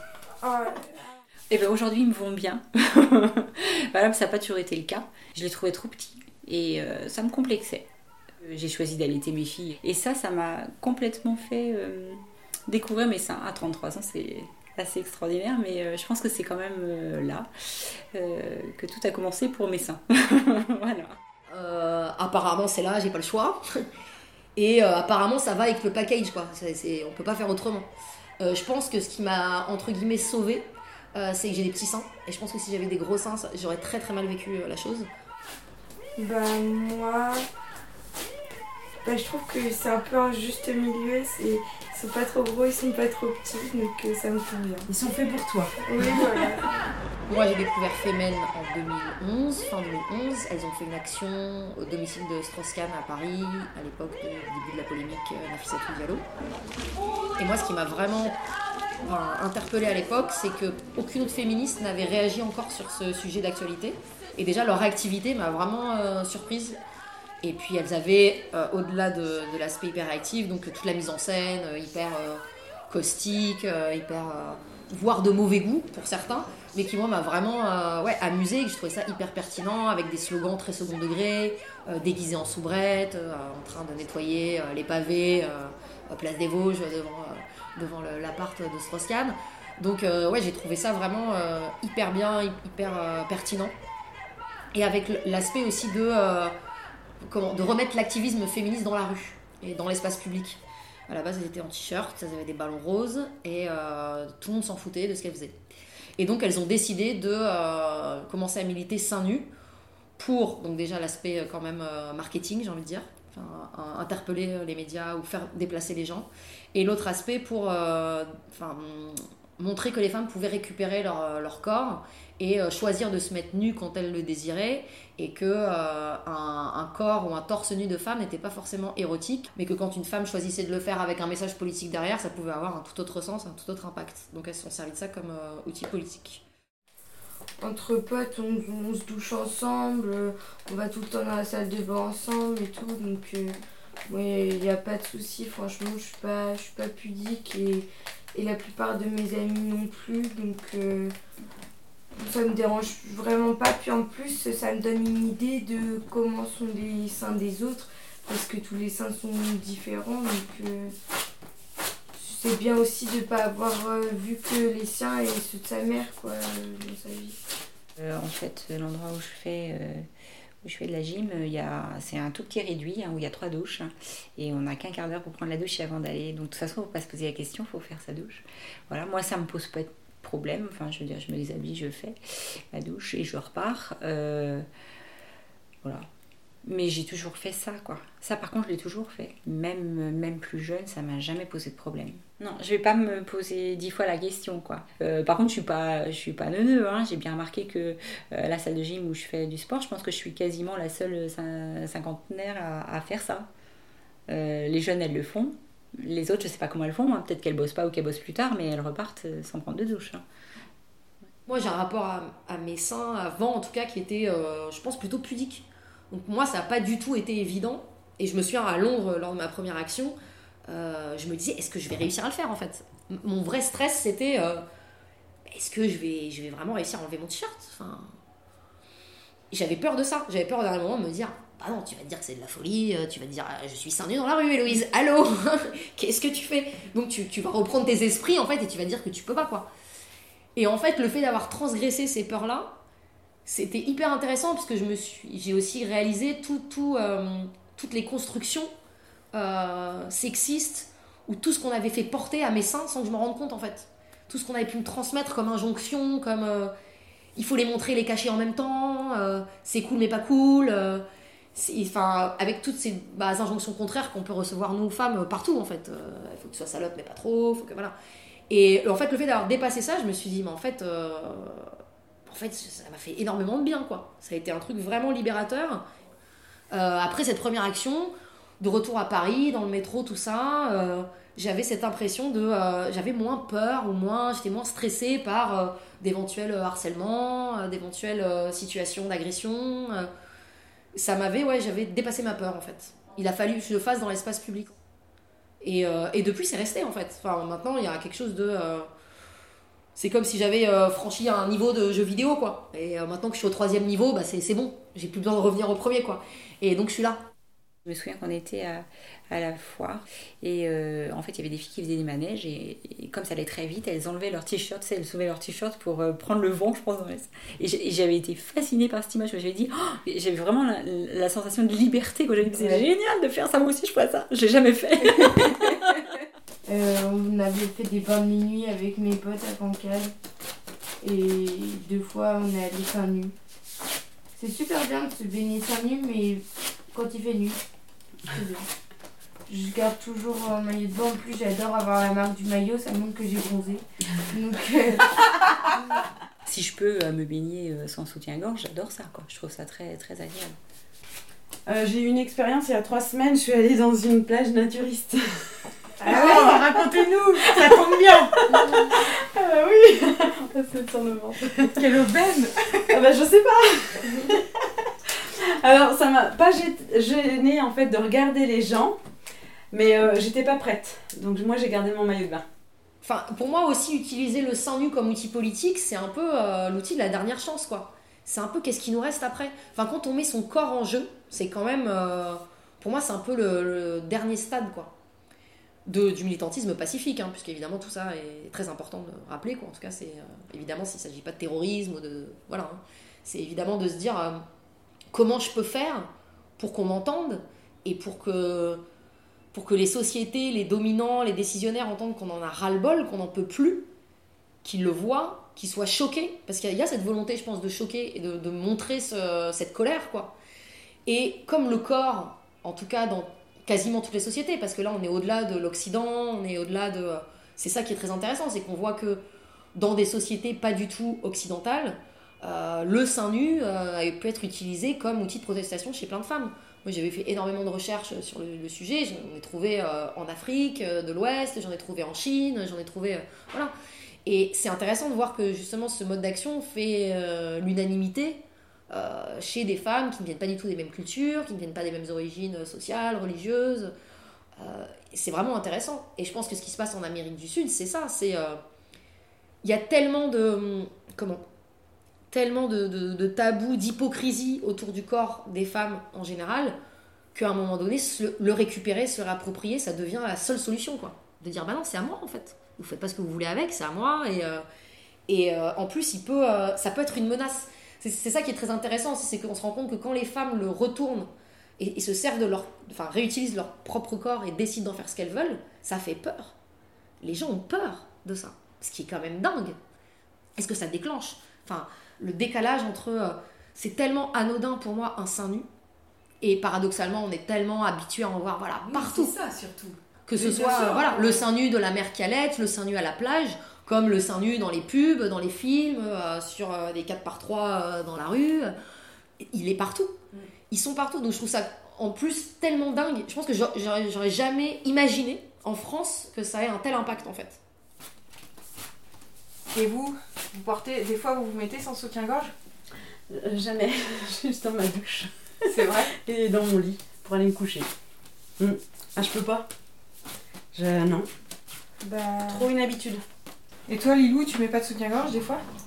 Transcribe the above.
Et ben aujourd'hui, ils me vont bien. voilà, ça n'a pas toujours été le cas. Je les trouvais trop petits et euh, ça me complexait. Euh, J'ai choisi d'allaiter mes filles et ça, ça m'a complètement fait euh, découvrir mes seins. À 33 ans, c'est assez extraordinaire, mais euh, je pense que c'est quand même euh, là euh, que tout a commencé pour mes seins. voilà. Euh, apparemment, c'est là, j'ai pas le choix. Et euh, apparemment, ça va avec le package, quoi. On peut pas faire autrement. Euh, je pense que ce qui m'a, entre guillemets, sauvé, euh, c'est que j'ai des petits seins. Et je pense que si j'avais des gros seins, j'aurais très très mal vécu euh, la chose. Bah moi, bah, je trouve que c'est un peu un juste milieu. C'est, ils sont pas trop gros, ils sont pas trop petits, donc euh, ça me convient. Ils sont faits pour toi. Oui, voilà. Moi, j'ai découvert Femen en 2011, fin 2011. Elles ont fait une action au domicile de Strauss-Kahn à Paris, à l'époque du début de la polémique euh, Nafissatou Diallo. Et moi, ce qui m'a vraiment interpellée à l'époque, c'est que aucune autre féministe n'avait réagi encore sur ce sujet d'actualité. Et déjà, leur activité m'a vraiment euh, surprise. Et puis, elles avaient, euh, au-delà de, l'aspect hyper réactif, donc toute la mise en scène, hyper caustique, hyper. Voire de mauvais goût pour certains, mais qui moi m'a vraiment euh, ouais, amusé, je trouvais ça hyper pertinent, avec des slogans très second degré, euh, déguisés en soubrette, euh, en train de nettoyer euh, les pavés, euh, place des Vosges, devant, devant l'appart de Strauss-Kahn. Donc euh, ouais, j'ai trouvé ça vraiment hyper bien, hy- hyper pertinent. Et avec l'aspect aussi de, comment, de remettre l'activisme féministe dans la rue et dans l'espace public. À la base, elles étaient en t-shirt, elles avaient des ballons roses et euh, tout le monde s'en foutait de ce qu'elles faisaient. Et donc, elles ont décidé de euh, commencer à militer seins nus pour, donc déjà l'aspect euh, quand même marketing, j'ai envie de dire, interpeller les médias ou faire déplacer les gens. Et l'autre aspect pour enfin, montrer que les femmes pouvaient récupérer leur, euh, leur corps et euh, choisir de se mettre nues quand elles le désiraient et que euh, un, un corps ou un torse nu de femme n'était pas forcément érotique, mais que quand une femme choisissait de le faire avec un message politique derrière, ça pouvait avoir un tout autre sens, un tout autre impact. Donc elles se sont servies de ça comme outil politique. Entre potes, on, se douche ensemble, on va tout le temps dans la salle de bain ensemble et tout, donc il n'y a pas de souci. Franchement, je suis pas, je suis pas pudique et, et la plupart de mes amis non plus, donc euh, ça me dérange vraiment pas. Puis en plus, ça me donne une idée de comment sont les seins des autres, parce que tous les seins sont différents, donc euh, c'est bien aussi de pas avoir euh, vu que les siens et ceux de sa mère quoi dans sa vie. En fait, l'endroit où je fais je fais de la gym, euh, il y a, c'est un tout petit réduit hein, où il y a trois douches hein, et on n'a qu'un quart d'heure pour prendre la douche avant d'aller. Donc de toute façon, il ne faut pas se poser la question, il faut faire sa douche. Voilà, moi ça me pose pas de problème. Enfin, je veux dire, je me déshabille, je fais la douche et je repars. Euh, voilà. Mais j'ai toujours fait ça, quoi. Ça, par contre, je l'ai toujours fait. Même, même plus jeune, ça m'a jamais posé de problème. Non, je vais pas me poser dix fois la question, quoi. Euh, par contre, je suis pas, je suis pas neuneu, hein. J'ai bien remarqué que euh, la salle de gym où je fais du sport, je pense que je suis quasiment la seule cin- cinquantenaire à, faire ça. Euh, les jeunes, elles le font. Les autres, je sais pas comment elles font. hein. Peut-être qu'elles bossent pas ou qu'elles bossent plus tard, mais elles repartent sans prendre de douche. hein. Moi, j'ai un rapport à, à mes seins avant, en tout cas, qui était, je pense, plutôt pudique. Donc moi, ça n'a pas du tout été évident. Et je me souviens à Londres, lors de ma première action, euh, je me disais, est-ce que je vais réussir à le faire en fait? Mon vrai stress, c'était, euh, est-ce que je vais, je vais vraiment réussir à enlever mon t-shirt? Enfin, J'avais peur de ça. J'avais peur dernier moment de me dire, bah non, tu vas te dire que c'est de la folie, euh, tu vas te dire, je suis nus dans la rue, Héloïse, allô? Qu'est-ce que tu fais? Donc tu, tu vas reprendre tes esprits en fait et tu vas te dire que tu peux pas quoi. Et en fait, le fait d'avoir transgressé ces peurs-là, c'était hyper intéressant parce que je me suis, j'ai aussi réalisé tout, tout, euh, toutes les constructions euh, sexistes ou tout ce qu'on avait fait porter à mes seins sans que je me rende compte en fait. Tout ce qu'on avait pu me transmettre comme injonction, comme euh, il faut les montrer, les cacher en même temps, c'est cool mais pas cool. Enfin, avec toutes ces bah, injonctions contraires qu'on peut recevoir nous femmes partout en fait. Il faut que tu sois salope mais pas trop, faut que voilà. Et en fait, le fait d'avoir dépassé ça, je me suis dit, mais en fait, en fait, ça m'a fait énormément de bien, quoi. Ça a été un truc vraiment libérateur. Euh, après cette première action, de retour à Paris, dans le métro, tout ça, euh, j'avais cette impression de, euh, j'avais moins peur ou moins, j'étais moins stressée par d'éventuels harcèlements, d'éventuelles situations d'agression. ça m'avait, ouais, j'avais dépassé ma peur en fait. Il a fallu que je le fasse dans l'espace public. Et, et depuis, c'est resté en fait. Enfin, maintenant, il y a quelque chose de. C'est comme si j'avais euh, franchi un niveau de jeu vidéo, quoi. Et euh, maintenant que je suis au troisième niveau, bah, c'est bon. J'ai plus besoin de revenir au premier, quoi. Et donc, je suis là. Je me souviens qu'on était à, à la foire et euh, en fait il y avait des filles qui faisaient des manèges et, et comme ça allait très vite, elles enlevaient leur t-shirt, tu sais, elles soulevaient leur t-shirt pour euh, prendre le vent, je pense. Dans les... Et j'ai- j'avais été fascinée par cette image. J'avais dit, oh j'avais vraiment la, la sensation de liberté. J'avais dit, c'est génial de faire ça, moi aussi je ferais ça. Je l'ai jamais fait. Euh, on avait fait des bains de minuit avec mes potes à Cancale. Et deux fois, on est allé seins nus. C'est super bien de se baigner seins nus, mais quand il fait nuit, c'est bien. Je garde toujours un maillot de bain. En plus, j'adore avoir la marque du maillot. Ça montre que j'ai bronzé. Donc, euh, si je peux euh, me baigner sans soutien-gorge, j'adore ça. Quoi. Je trouve ça très, très agréable. Euh, J'ai eu une expérience il y a trois semaines, je suis allée dans une plage naturiste. ah ouais, racontez-nous, ça tombe bien. Ah bah oui C'est le ventre. Quelle aubaine. Ah bah je sais pas Alors ça m'a pas gê- gênée en fait de regarder les gens, mais euh, j'étais pas prête. Donc moi j'ai gardé mon maillot de bain. Enfin, pour moi aussi, utiliser le sein nu comme outil politique, c'est un peu euh, l'outil de la dernière chance, quoi. C'est un peu qu'est-ce qui nous reste après. Enfin, quand on met son corps en jeu, c'est quand même, euh, pour moi, c'est un peu le, le dernier stade, quoi, du militantisme pacifique, hein, puisqu'évidemment tout ça est très important de rappeler, quoi. En tout cas, c'est euh, évidemment s'il ne s'agit pas de terrorisme de, voilà, hein. c'est évidemment de se dire euh, comment je peux faire pour qu'on m'entende et pour que pour que les sociétés, les dominants, les décisionnaires entendent qu'on en a ras-le-bol, qu'on n'en peut plus, qu'ils le voient, qu'ils soient choqués, parce qu'il y a- cette volonté, je pense, de choquer et de, montrer ce- cette colère, quoi. Et comme le corps, en tout cas dans quasiment toutes les sociétés, parce que là on est au-delà de l'Occident, on est au-delà de... C'est ça qui est très intéressant, c'est qu'on voit que dans des sociétés pas du tout occidentales, euh, le sein nu euh, peut être utilisé comme outil de protestation chez plein de femmes. Moi, j'avais fait énormément de recherches sur le, sujet. J'en ai trouvé euh, en Afrique euh, de l'Ouest, j'en ai trouvé en Chine, j'en ai trouvé. euh, voilà. Et c'est intéressant de voir que justement ce mode d'action fait euh, l'unanimité euh, chez des femmes qui ne viennent pas du tout des mêmes cultures, qui ne viennent pas des mêmes origines sociales, religieuses. Euh, c'est vraiment intéressant. Et je pense que ce qui se passe en Amérique du Sud, c'est ça. C'est euh, il y a tellement de comment tellement de, tabous, d'hypocrisie autour du corps des femmes en général, qu'à un moment donné, le récupérer, se réapproprier, ça devient la seule solution, quoi. De dire, bah non, c'est à moi, en fait. Vous faites pas ce que vous voulez avec, c'est à moi. Et, et en plus, il peut, ça peut être une menace. C'est ça qui est très intéressant, c'est qu'on se rend compte que quand les femmes le retournent et, et se servent de leur... Enfin, réutilisent leur propre corps et décident d'en faire ce qu'elles veulent, ça fait peur. Les gens ont peur de ça. Ce qui est quand même dingue. Est-ce que ça déclenche Enfin, le décalage entre euh, c'est tellement anodin pour moi un sein nu et paradoxalement on est tellement habitué à en voir voilà partout C'est ça surtout. que ce soit euh, voilà le sein nu de la qui allait le sein nu à la plage comme le sein nu dans les pubs dans les films euh, sur euh, des 4 par 3 dans la rue il est partout ils sont partout donc je trouve ça en plus tellement dingue je pense que j'a- j'aurais jamais imaginé en France que ça ait un tel impact en fait Et vous, vous portez, des fois vous vous mettez sans soutien-gorge? Euh, jamais, juste dans ma douche C'est vrai? Et dans mon lit pour aller me coucher. Hmm. Ah je peux pas? Je... Non, Bah, trop une habitude. Et toi Lilou, tu mets pas de soutien-gorge des fois?